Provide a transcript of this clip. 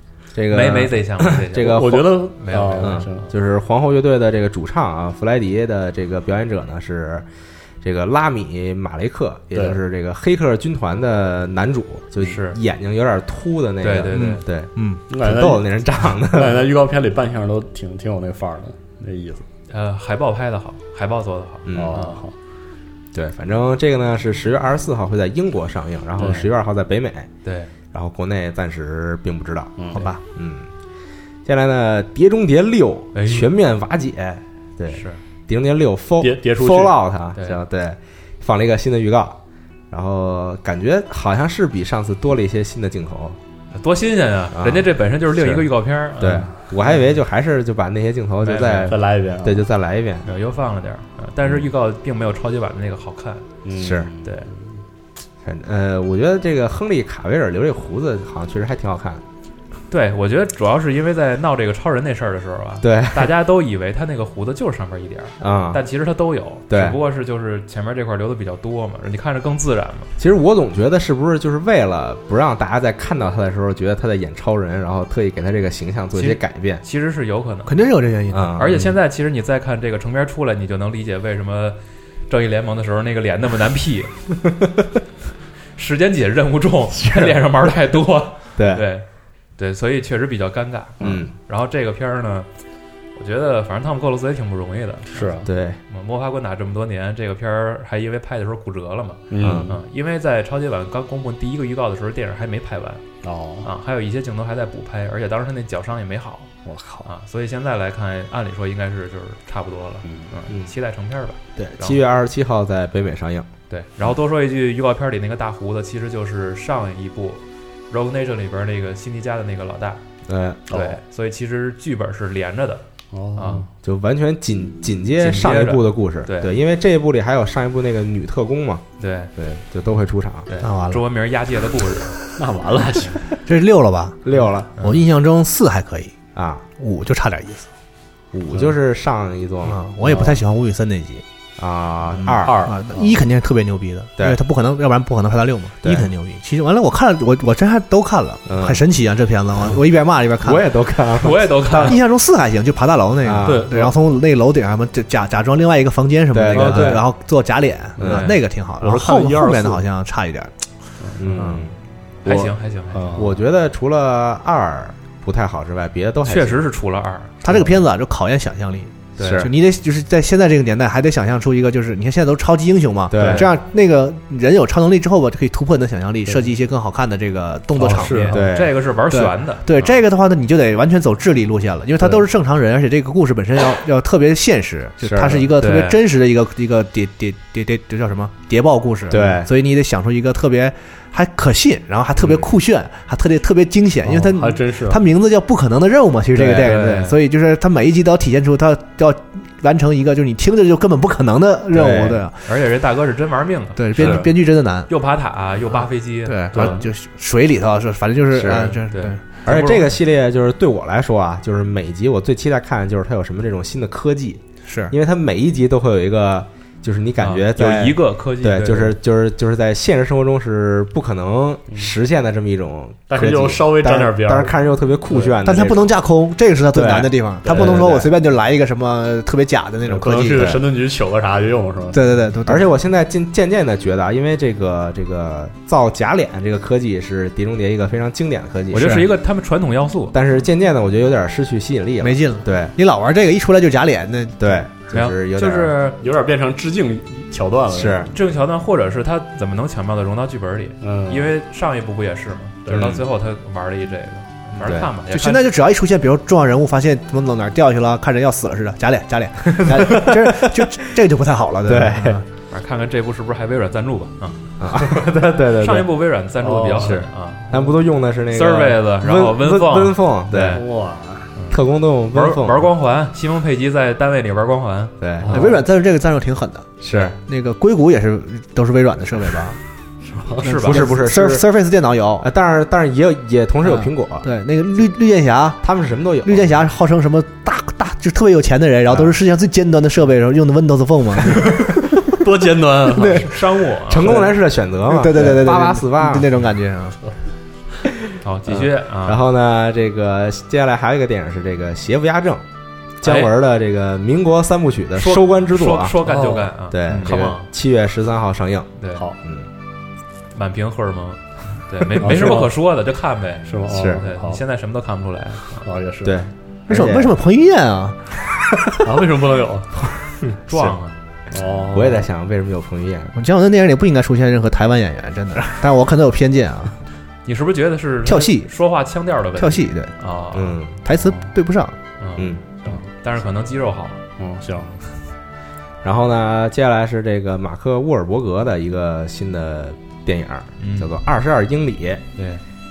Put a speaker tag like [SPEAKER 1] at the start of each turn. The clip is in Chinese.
[SPEAKER 1] 这个
[SPEAKER 2] 没没这项，没
[SPEAKER 1] 这
[SPEAKER 2] 这项
[SPEAKER 1] 个
[SPEAKER 3] 我觉得
[SPEAKER 2] 没有没有
[SPEAKER 3] 啊
[SPEAKER 1] 嗯
[SPEAKER 3] 行，
[SPEAKER 1] 就是皇后乐队的这个主唱啊，弗莱迪的这个表演者呢是这个拉米马雷克，也
[SPEAKER 3] 对
[SPEAKER 1] 就是这个黑客军团的男主，就是眼睛有点秃的那
[SPEAKER 2] 对
[SPEAKER 1] 个，
[SPEAKER 2] 对对
[SPEAKER 1] 嗯对，
[SPEAKER 4] 嗯，
[SPEAKER 3] 我感
[SPEAKER 1] 挺
[SPEAKER 3] 觉
[SPEAKER 1] 逗的那人长得，
[SPEAKER 3] 我感觉预告片里扮相都挺挺有那范儿的，那意思。
[SPEAKER 2] 呃海报拍的好，海报做的好，
[SPEAKER 1] 嗯，
[SPEAKER 3] 哦，好，
[SPEAKER 1] 对，反正这个呢是十月二十四号会在英国上映，然后
[SPEAKER 3] 对
[SPEAKER 1] 十月二号在北美，
[SPEAKER 2] 对，
[SPEAKER 1] 然后国内暂时并不知道，
[SPEAKER 3] 嗯
[SPEAKER 1] 好吧，嗯。接下来呢，《碟中谍六
[SPEAKER 2] 哎》
[SPEAKER 1] 全面瓦解，对，
[SPEAKER 2] 是
[SPEAKER 1] 《碟中谍六》Fall
[SPEAKER 3] 跌跌出去
[SPEAKER 1] Fallout 啊，
[SPEAKER 2] 对
[SPEAKER 1] 叫对，放了一个新的预告，然后感觉好像是比上次多了一些新的镜头，
[SPEAKER 2] 多新鲜啊
[SPEAKER 1] 啊！
[SPEAKER 2] 人家这本身就是另一
[SPEAKER 1] 是
[SPEAKER 2] 个预告片儿，
[SPEAKER 1] 对
[SPEAKER 2] 嗯，
[SPEAKER 1] 我还以为就还是就把那些镜头
[SPEAKER 2] 没
[SPEAKER 1] 就
[SPEAKER 2] 有
[SPEAKER 1] 再
[SPEAKER 3] 再来一遍啊。
[SPEAKER 1] 对就再来一遍，
[SPEAKER 2] 没有又放了点儿，呃但
[SPEAKER 1] 嗯
[SPEAKER 2] 是预告并没有超级版的那个好看。
[SPEAKER 3] 嗯
[SPEAKER 1] 是
[SPEAKER 2] 对，
[SPEAKER 1] 反正呃，我觉得这个亨利卡维尔留这胡子好像确实还挺好看的，
[SPEAKER 2] 对，我觉得主要是因为在闹这个超人那事儿的时候啊，
[SPEAKER 1] 对
[SPEAKER 2] 大家都以为他那个胡子就是上面一点儿，
[SPEAKER 1] 啊、
[SPEAKER 2] 但其实他都有，
[SPEAKER 1] 对
[SPEAKER 2] 只不过是就是前面这块留的比较多嘛，你看着更自然嘛。
[SPEAKER 1] 其实我总觉得是不是就是为了不让大家在看到他的时候觉得他在演超人，然后特意给他这个形象做一些改变
[SPEAKER 2] 其实是有可能，
[SPEAKER 4] 肯定是有这原因的。
[SPEAKER 1] 啊、
[SPEAKER 2] 而且现在其实你再看这个成片出来，你就能理解为什么正义联盟的时候那个脸那么难 P。时间紧，任务重，脸上毛太 多，
[SPEAKER 1] 对
[SPEAKER 2] 对对，所以确实比较尴尬。
[SPEAKER 1] 嗯
[SPEAKER 2] 然后这个片儿呢，我觉得反正汤姆·克鲁斯也挺不容易的，
[SPEAKER 3] 是啊，
[SPEAKER 1] 对
[SPEAKER 2] 摸爬滚打这么多年，这个片儿还因为拍的时候骨折了嘛，
[SPEAKER 3] 嗯
[SPEAKER 2] 嗯，因为在超级碗刚公布第一个预告的时候，电影还没拍完
[SPEAKER 3] 哦，
[SPEAKER 2] 啊，还有一些镜头还在补拍，而且当时他那脚伤也没好
[SPEAKER 3] 我靠，
[SPEAKER 2] 啊，所以现在来看，按理说应该是就是差不多了，
[SPEAKER 3] 嗯
[SPEAKER 2] 嗯，
[SPEAKER 1] 嗯
[SPEAKER 2] 期待成片儿吧。
[SPEAKER 1] 对，
[SPEAKER 2] 后
[SPEAKER 1] 七月二十七号在北美上映，
[SPEAKER 2] 对，然后多说一句，预告片里那个大胡子其实就是上一部《Rogue Nation》里边那个辛迪加的那个老大，
[SPEAKER 1] 呃，
[SPEAKER 2] 对，所以其实剧本是连着的
[SPEAKER 3] 哦
[SPEAKER 2] 啊，，
[SPEAKER 1] 就完全紧紧接
[SPEAKER 2] 嗯紧接着
[SPEAKER 1] 上一部的故事，
[SPEAKER 2] 对
[SPEAKER 1] 因为这一部里还有上一部那个女特工嘛，
[SPEAKER 2] 对
[SPEAKER 1] 对，就都会出场。
[SPEAKER 2] 对，
[SPEAKER 4] 那完了
[SPEAKER 2] 中文名《押解的故事》，
[SPEAKER 3] 那 完了，
[SPEAKER 4] 这是六了吧？
[SPEAKER 1] 六了
[SPEAKER 4] 我印象中四还可以，
[SPEAKER 1] 啊，
[SPEAKER 4] 五就差点意思
[SPEAKER 2] 嗯
[SPEAKER 1] 五就是上一座
[SPEAKER 4] 啊
[SPEAKER 1] 嘛。，
[SPEAKER 4] 我也不太喜欢吴宇森那集
[SPEAKER 1] 啊，
[SPEAKER 2] 嗯
[SPEAKER 1] 二
[SPEAKER 4] 啊，一肯定是特别牛逼的，
[SPEAKER 1] 对
[SPEAKER 4] 因为他不可能，要不然不可能拍到六嘛，
[SPEAKER 1] 对
[SPEAKER 4] 一肯定牛逼。其实完了，我看了，我我真还都看了
[SPEAKER 1] 嗯，
[SPEAKER 4] 很神奇啊，这片子我我一边骂一边看
[SPEAKER 1] 我。也都看了，
[SPEAKER 2] 我也都看了。
[SPEAKER 4] 印象中四还行，就爬大楼那
[SPEAKER 1] 啊
[SPEAKER 4] 个，
[SPEAKER 1] 对
[SPEAKER 4] 然后从那个楼顶上嘛，就假假装另外一个房间什么的
[SPEAKER 1] 对
[SPEAKER 4] 那
[SPEAKER 1] 对
[SPEAKER 4] 个，啊
[SPEAKER 1] 对
[SPEAKER 4] 然后做假脸，
[SPEAKER 1] 对
[SPEAKER 4] 啊那个挺好。然
[SPEAKER 3] 我
[SPEAKER 4] 后
[SPEAKER 3] 是看
[SPEAKER 4] 后
[SPEAKER 3] 了一二
[SPEAKER 4] 后面的
[SPEAKER 3] 四
[SPEAKER 4] 好像差一点，
[SPEAKER 1] 嗯，
[SPEAKER 2] 还行，还行，还行。
[SPEAKER 3] 啊，
[SPEAKER 1] 我觉得除了二不太好之外，别的哦都还
[SPEAKER 2] 确实是除了二，
[SPEAKER 4] 他这个片子啊，就考验想象力，
[SPEAKER 2] 对
[SPEAKER 1] 嗯是
[SPEAKER 4] 就你得就是在现在这个年代，还得想象出一个，就是你看现在都超级英雄嘛，
[SPEAKER 1] 对
[SPEAKER 4] 这样那个人有超能力之后吧，就可以突破你的想象力，
[SPEAKER 3] 对
[SPEAKER 4] 设计一些更好看的这个动作场
[SPEAKER 3] 哦是
[SPEAKER 4] 面。
[SPEAKER 3] 啊
[SPEAKER 1] 对
[SPEAKER 2] 这个是玩悬的，啊
[SPEAKER 4] 对这个的话呢，你就得完全走智力路线了，因为它
[SPEAKER 3] 对
[SPEAKER 4] 都是正常人，而且这个故事本身要要特别现实，就是它是一个
[SPEAKER 2] 对
[SPEAKER 4] 特别真实的一个一个谍谍谍谍这叫什么谍报故事。
[SPEAKER 1] 对
[SPEAKER 4] 所以你得想出一个特别还可信，然后还特别酷炫，还特别特别惊险，因为它
[SPEAKER 3] 哦还真是
[SPEAKER 4] 它名字叫《不可能的任务》嘛，其实这个
[SPEAKER 1] 对
[SPEAKER 4] 电影
[SPEAKER 2] 对
[SPEAKER 4] 对，所以就是它每一集都要体现出它要完成一个就是你听着就根本不可能的任务，
[SPEAKER 1] 对
[SPEAKER 4] 对啊
[SPEAKER 2] 而且这大哥是真玩命的，
[SPEAKER 4] 对，
[SPEAKER 3] 是
[SPEAKER 4] 编编剧真的难，
[SPEAKER 2] 又爬塔又扒飞机，
[SPEAKER 4] 对，
[SPEAKER 3] 对
[SPEAKER 4] 反正就是水里头是反正就是
[SPEAKER 1] 是
[SPEAKER 4] 啊，这
[SPEAKER 2] 对
[SPEAKER 1] 而且这个系列就是对我来说啊，就是每一集我最期待看的就是它有什么这种新的科技，
[SPEAKER 4] 是
[SPEAKER 1] 因为它每一集都会有一个，就是你感觉
[SPEAKER 2] 啊
[SPEAKER 1] 在
[SPEAKER 2] 有一个科技，
[SPEAKER 1] 对，就是就是就是在现实生活中是不可能
[SPEAKER 2] 嗯
[SPEAKER 1] 实现的这么一种科
[SPEAKER 3] 但
[SPEAKER 1] 技，
[SPEAKER 3] 是又稍微沾点边儿
[SPEAKER 1] 但是看着又特别酷炫的那种，
[SPEAKER 4] 但它不能架空，这个是它最难的地方，
[SPEAKER 3] 对
[SPEAKER 4] 它不能说
[SPEAKER 1] 对对
[SPEAKER 4] 我随便就来一个什么特别假的那种
[SPEAKER 3] 可
[SPEAKER 4] 科
[SPEAKER 3] 能
[SPEAKER 4] 技，
[SPEAKER 3] 去
[SPEAKER 4] 对
[SPEAKER 1] 对
[SPEAKER 3] 神盾局取个啥就用是吧？
[SPEAKER 4] 对对对，
[SPEAKER 1] 而
[SPEAKER 4] 且
[SPEAKER 1] 且我现在渐渐渐的觉得啊，因为这个这个造假脸这个科技是《碟中谍》一个非常经典的科技，
[SPEAKER 2] 我觉得是
[SPEAKER 1] 一
[SPEAKER 2] 一
[SPEAKER 1] 个，
[SPEAKER 2] 个他们传统要素，
[SPEAKER 1] 但是渐渐的我觉得有点失去吸引力了。
[SPEAKER 4] 没劲了。
[SPEAKER 1] 对
[SPEAKER 4] 你老玩这个，一出来就假脸，那
[SPEAKER 1] 对，
[SPEAKER 2] 没
[SPEAKER 1] 是有
[SPEAKER 2] 就
[SPEAKER 1] 点
[SPEAKER 2] 是
[SPEAKER 3] 有点变成致敬桥段了，
[SPEAKER 1] 是，
[SPEAKER 2] 这个桥段，或者是他怎么能巧妙的融到剧本里？
[SPEAKER 3] 嗯，
[SPEAKER 2] 因为上一部不也是嘛，
[SPEAKER 3] 对
[SPEAKER 1] 嗯
[SPEAKER 2] 就是到最后他玩了一这个，反正看吧，也
[SPEAKER 4] 就
[SPEAKER 2] 看
[SPEAKER 4] 现在就只要一出现，比如重要人物发现怎么从哪儿掉下去了，看人要死了似的，假脸假 脸，假脸这就这个就不太好了，对吧？
[SPEAKER 1] 对
[SPEAKER 4] 嗯
[SPEAKER 2] 反正看看这部是不是还微软赞助吧？啊，
[SPEAKER 1] 啊，对对对，对
[SPEAKER 2] 上一部微软赞助的比较
[SPEAKER 3] 哦
[SPEAKER 2] 狠
[SPEAKER 1] 是
[SPEAKER 2] 啊
[SPEAKER 1] 咱不都用的是那个
[SPEAKER 2] Service，然后
[SPEAKER 1] 温
[SPEAKER 2] 温凤
[SPEAKER 1] 温凤，对，
[SPEAKER 2] 对
[SPEAKER 3] 哇，
[SPEAKER 1] 特工都用温
[SPEAKER 2] 玩
[SPEAKER 1] 凤
[SPEAKER 2] 玩光啊环，西蒙佩吉在单位里玩光环，
[SPEAKER 1] 对
[SPEAKER 3] 哦
[SPEAKER 4] 微软赞助这个赞助挺狠的，
[SPEAKER 1] 是
[SPEAKER 4] 那个硅谷也是都是微软的设备吧？
[SPEAKER 2] 是吧？
[SPEAKER 1] 不是不是
[SPEAKER 4] Sur-，Surface 电脑有，
[SPEAKER 1] 呃但是但是也有也同时有
[SPEAKER 4] 嗯
[SPEAKER 1] 苹果，
[SPEAKER 4] 对，那个绿绿箭侠，
[SPEAKER 1] 他们是什么都有，
[SPEAKER 4] 绿箭侠号称什么大大就特别有钱的人，然后都是世界上最尖端的设备，然后用的 Windows Phone 嘛，
[SPEAKER 3] 多尖端 啊！
[SPEAKER 2] 对商务啊。
[SPEAKER 1] 成功人士的选择嘛，
[SPEAKER 4] 对对对对，
[SPEAKER 1] 八八四八
[SPEAKER 4] 就，那种感觉啊，
[SPEAKER 2] 好，继
[SPEAKER 1] 嗯
[SPEAKER 2] 续啊。
[SPEAKER 1] 然后呢，这个接下来还有一个电影是这个《邪不压正》，
[SPEAKER 2] 哎
[SPEAKER 1] 姜文的这个民国三部曲的
[SPEAKER 2] 说
[SPEAKER 1] 收官之作
[SPEAKER 2] 说
[SPEAKER 1] 啊，
[SPEAKER 2] 说干就干啊！
[SPEAKER 1] 对，这
[SPEAKER 2] come
[SPEAKER 1] 个
[SPEAKER 2] on，
[SPEAKER 1] 七月十三号上映，
[SPEAKER 2] 对，
[SPEAKER 3] 好，
[SPEAKER 1] 嗯，
[SPEAKER 2] 满屏荷尔 蒙，对，没
[SPEAKER 3] 哦
[SPEAKER 2] 没什么
[SPEAKER 3] 是吗
[SPEAKER 2] 可说的，就看呗。
[SPEAKER 3] 是吗？哦
[SPEAKER 1] 是
[SPEAKER 2] 对，
[SPEAKER 3] 好
[SPEAKER 2] 你，现在什么都看不出来。
[SPEAKER 3] 哦也是，
[SPEAKER 1] 对，
[SPEAKER 4] 为什么为什么
[SPEAKER 1] 么？
[SPEAKER 4] 彭于晏啊？
[SPEAKER 3] 啊，为什么不能 有？
[SPEAKER 2] 壮啊！
[SPEAKER 3] 哦，
[SPEAKER 1] 我也在想为什么有彭于晏，
[SPEAKER 4] 我姜文的电影里不应该出现任何台湾演员，真的，但是我可能有偏见啊，
[SPEAKER 2] 你是不是觉得是
[SPEAKER 4] 跳戏
[SPEAKER 2] 说话腔调的问题？
[SPEAKER 4] 跳戏对，
[SPEAKER 2] 啊，
[SPEAKER 1] 嗯
[SPEAKER 4] 台词对不上，
[SPEAKER 2] 嗯
[SPEAKER 1] 嗯。
[SPEAKER 2] 但是可能肌肉好。
[SPEAKER 3] 嗯行，
[SPEAKER 1] 然后呢，接下来是这个马克·沃尔伯格的一个新的电影，
[SPEAKER 2] 嗯
[SPEAKER 1] 叫做《二十二英里》。
[SPEAKER 2] 对，